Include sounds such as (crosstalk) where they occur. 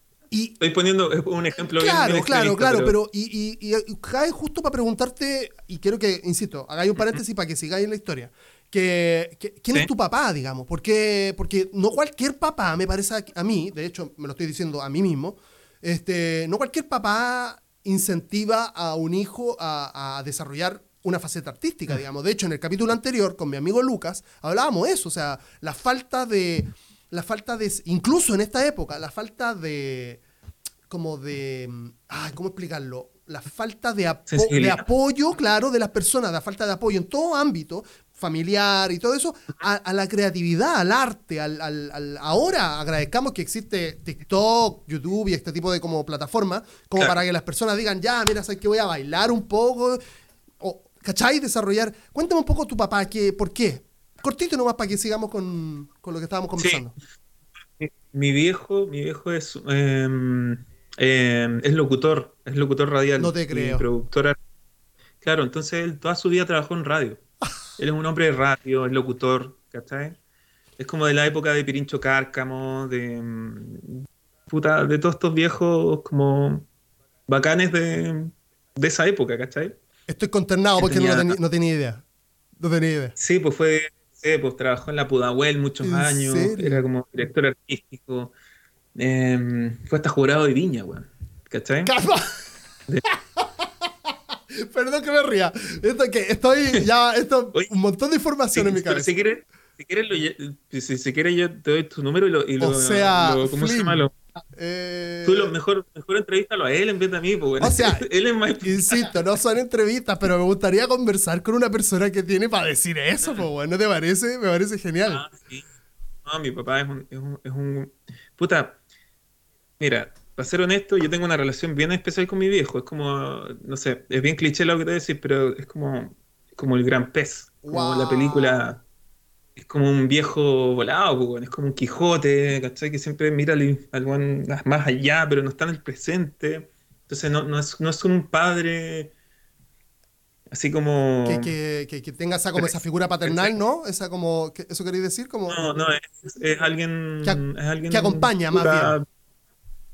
Estoy poniendo un ejemplo claro, bien, Claro, claro, pero, pero y, y, y, cae justo para preguntarte, y quiero que, insisto, hagáis un paréntesis para que sigáis en la historia. Que, ¿Quién es tu papá, digamos? Porque, porque no cualquier papá, me parece a mí, de hecho me lo estoy diciendo a mí mismo, este, no cualquier papá incentiva a un hijo a, a desarrollar una faceta artística, digamos. De hecho, en el capítulo anterior, con mi amigo Lucas, hablábamos de eso, o sea, la falta de la falta de, incluso en esta época, la falta de, como de, ay, ¿cómo explicarlo? La falta de, de apoyo, claro, de las personas, la falta de apoyo en todo ámbito, familiar y todo eso, a, la creatividad, al arte, al, al, ahora agradezcamos que existe TikTok, YouTube y este tipo de como plataformas, como para que las personas digan, ya, mira, sabes que voy a bailar un poco, o, ¿cachai? Desarrollar. Cuéntame un poco tu papá, que, ¿por qué? Cortito nomás para que sigamos con, lo que estábamos conversando. Mi viejo, mi viejo es, em, es locutor, es locutor radial. No te creo. Productor. Claro, entonces él toda su vida trabajó en radio. (laughs) él es un hombre de radio, es locutor, ¿cachai? Es como de la época de Pirincho Cárcamo, de em, puta, de todos estos viejos como bacanes de, esa época, ¿cachai? Estoy consternado porque no, no tenía idea. No tenía idea. Sí, pues fue pues trabajó en la Pudahuel muchos años, era como director artístico. Em, fue hasta jurado de Viña, weón. ¿Cachai? (laughs) Perdón que me ría. Esto que estoy ya, esto, un montón de información en mi cabeza. Si quieres, si quieres, si, si, quieres yo te doy tu número y lo, y o sea, ¿cómo se llama? Lo, eh... Tú lo mejor, mejor entrevístalo a él en vez de a mí, porque o sea, (laughs) él es más... insisto, no son entrevistas, pero me gustaría conversar con una persona que tiene para decir eso, pues ¿no te parece? Me parece genial. Ah, sí. No, mi papá es un, es un, es un... Puta, mira, para ser honesto, yo tengo una relación bien especial con mi viejo. Es como, no sé, es bien cliché lo que te voy a decir, pero es como, como el gran pez. Como la película es como un viejo volado, es como un Quijote, ¿cachai? Que siempre mira al, más allá, pero no está en el presente. Entonces no, es, no es un padre así como... Que, tenga esa, como esa figura paternal, ¿no? Esa como, ¿Eso queréis decir? Como... No, no, es, alguien... Que, es alguien que acompaña más bien.